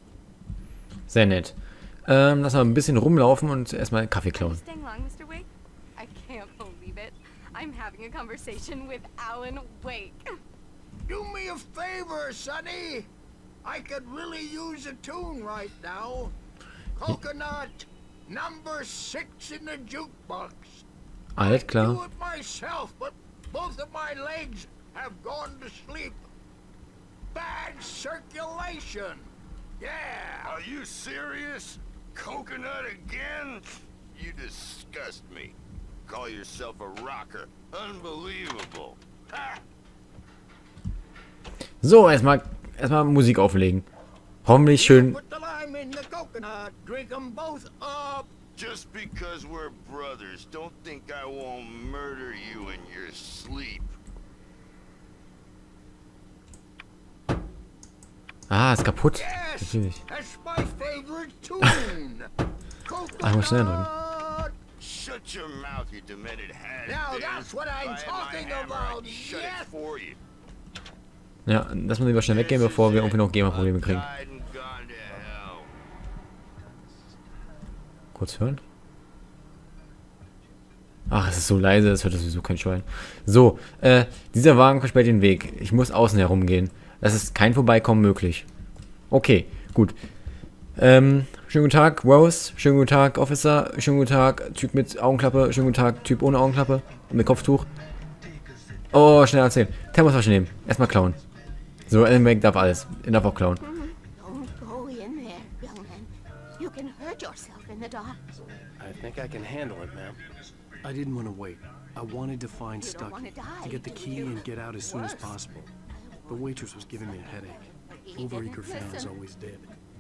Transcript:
Sehr nett. Ähm, lass mal ein bisschen rumlaufen und erstmal Kaffee klauen. Staying long, Mr. Wake? I can't believe it. I'm having a conversation with Alan Wake. Do me a favor, Sonny. I could really use a tune right now. Coconut, number six in the jukebox. Alles Do it myself, but both of my legs have gone to sleep. Bad circulation. Yeah. Are you serious? Coconut again? You disgust me. Call yourself a rocker. Unbelievable. Ha! So, erstmal erstmal Musik auflegen. Hoffentlich schön. Just because we're brothers, don't think I won't murder you in your sleep. Ah, ist kaputt. Natürlich. Ah, ich muss schnell drücken. Shut your mouth, you demented has Now that's what I'm talking about, Shut yes. it for you. Ja, lass mal lieber schnell weggehen, bevor wir irgendwie noch GEMA-Probleme kriegen. Kurz hören. Ach, es ist so leise, es hört sowieso kein Schwein. So, äh, dieser Wagen versperrt den Weg. Ich muss außen herumgehen. Es ist kein Vorbeikommen möglich. Okay, gut. Ähm, schönen guten Tag, Rose. Schönen guten Tag, Officer. Schönen guten Tag, Typ mit Augenklappe. Schönen guten Tag, Typ ohne Augenklappe. Und mit Kopftuch. Oh, schnell erzählen. Thermosflasche nehmen. Erstmal klauen. So, Alan Wake darf alles. Er darf auch klauen. Don't go in there, young man. You can hurt yourself in the dark. I think I can handle it, ma'am. I didn't want to wait. I wanted to find die, to get the key and get out as soon as possible. The waitress was giving me a headache. He Overeager fans always did.